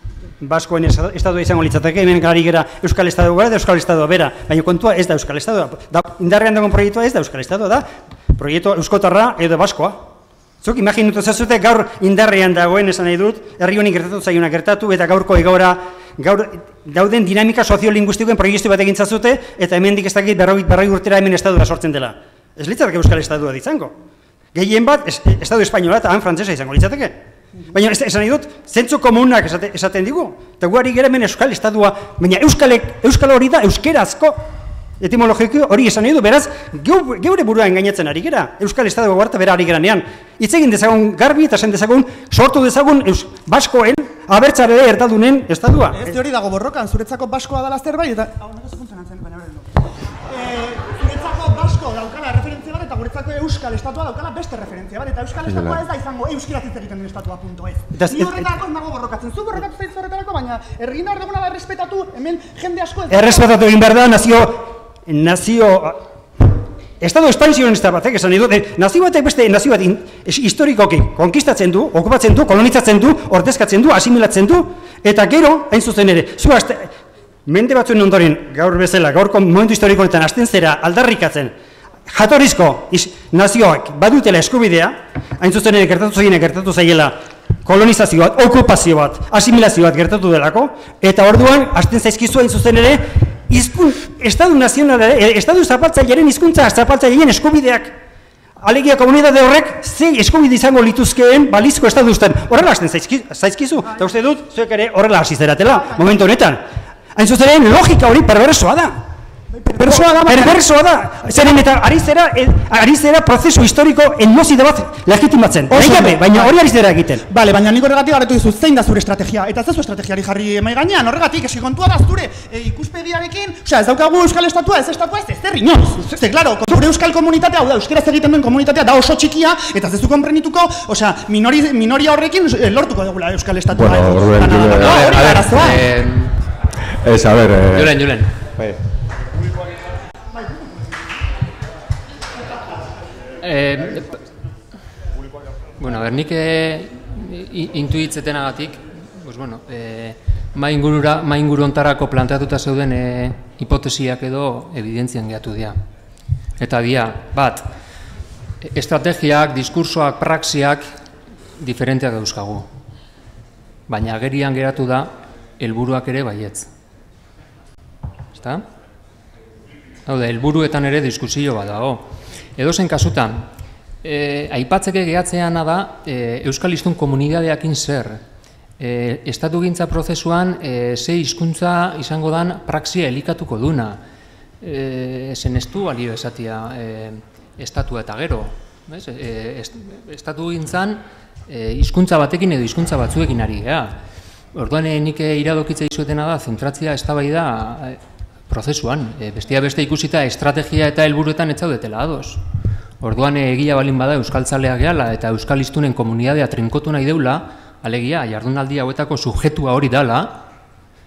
Baskoen esta- estadua izango litzateke, hemen gari gera Euskal Estadua gara, da Euskal Estadua bera, baina kontua ez da Euskal Estadua. Da, indarrean dagoen proiektua ez da Euskal Estadua, da proiektu Euskotarra edo Baskoa. Zuk imaginutu zazute gaur indarrean dagoen esan nahi dut, herri honi gertatu zaiuna gertatu eta gaurko egaura gaur dauden dinamika soziolinguistikoen proiektu bat egin zazute eta hemendik ez dakit berroi, berroi urtera hemen estadura sortzen dela. Ez litzateke Euskal Estadua ditzango. Gehien bat, es, Estadu Espainola eta han frantzesa izango litzateke. Baina ez, esan nahi dut, zentzu komunak esate, esaten digu. Eta guari gera hemen Euskal Estadua, baina Euskalek, Euskal hori da euskerazko etimologiko hori esan nahi du, beraz, geu, geure buruan gainatzen ari gera, Euskal Estadua guarta bera ari geranean. Hitz egin dezagun garbi eta esan dezagun, sortu dezagun Eus, Baskoen, abertzare erdaldunen estadua. Ez hori dago borrokan, zuretzako baskoa dela zerbait, eta... Hau, nago ze funtzionatzen, baina Eh, zuretzako basko daukala referentzia bat, eta guretzako euskal estatua daukala beste referentzia bat, eta euskal estatua ez da izango euskara hitz egiten den estatua punto ez. Ni horretarako nago borrokatzen, zu borrokatu zaizu horretarako, baina ergin behar duguna da respetatu, hemen jende asko ez Errespetatu egin behar da nazio, nazio, Estado espansionista batek esan eh, nazio batek beste nazio bat historikoki konkistatzen du, okupatzen du, kolonizatzen du, ordezkatzen du, asimilatzen du, eta gero, hain zuzen ere, zu aste, mende batzuen ondoren, gaur bezala, gaurko momentu historiko honetan hasten zera aldarrikatzen, jatorrizko is, nazioak badutela eskubidea, hain zuzen ere gertatu zaienek gertatu zaiela kolonizazio bat, okupazio bat, asimilazio bat gertatu delako, eta orduan hasten zaizkizu hain zuzen ere izkun, estadu nazionala, eh, estadu zapaltzailearen hizkuntza zapaltzaileen eskubideak Alegia komunitate horrek ze eskubide izango lituzkeen balizko estatu usten. Horrela hasten zaizki, zaizkizu, eta uste dut, zuek ere horrela hasi zeratela, momentu honetan. Hain zuzen logika hori perversoa da. Perversoa da, Perversoa da. Zeren eta ari zera, ari zera prozesu historiko enmozide bat legitimatzen. Nahi gabe, baina hori ari zera egiten. Bale, baina nik horregatik garretu dizu, zein da zure estrategia? Eta ez da zu estrategiari jarri mai gainean, horregatik, eski kontua da zure e, ikuspegiarekin, osea, ez daukagu euskal estatua, ez estatua ez, ez zer inoiz. Ze, claro, gure euskal komunitatea, hau da, euskeraz egiten duen komunitatea da oso txikia, eta ez du konprenituko, osea, minori, minoria horrekin eh, lortuko dugula euskal estatua. Bueno, ver, hori arazoa. eh, Ez, a ber... eh, Julen, Julen. Eh, p- bueno, ber, nik eh, i- intuitzetenagatik, pues bueno, eh, mai ingurura, mai inguru hontarako planteatuta zeuden eh, hipotesiak edo evidentzian gehiatu dira. Eta dia, bat, estrategiak, diskursoak, praxiak diferenteak dauzkagu. Baina agerian geratu da helburuak ere baietz. Ezta? Hau da, helburuetan ere diskusio bat dago. Edozen kasutan, e, aipatzeke gehatzeana da e, Euskal Hiztun komunitateakin zer. E, estatu gintza prozesuan e, ze hizkuntza izango dan praxia elikatuko duna. E, zen ez du balio esatia e, estatua eta gero. Bez? E, est, estatu gintzan hizkuntza batekin edo hizkuntza batzuekin ari gea. Orduan eh, nik eh, iradokitza izuetena da, zentratzia eztabaida eh, prozesuan. E, bestia beste ikusita estrategia eta helburuetan ez zaudetela ados. Orduan eh, egia balin bada euskaltzaleak gehala eta euskal hiztunen komunitatea trinkotu nahi deula, alegia jardunaldi hauetako sujetua hori dala,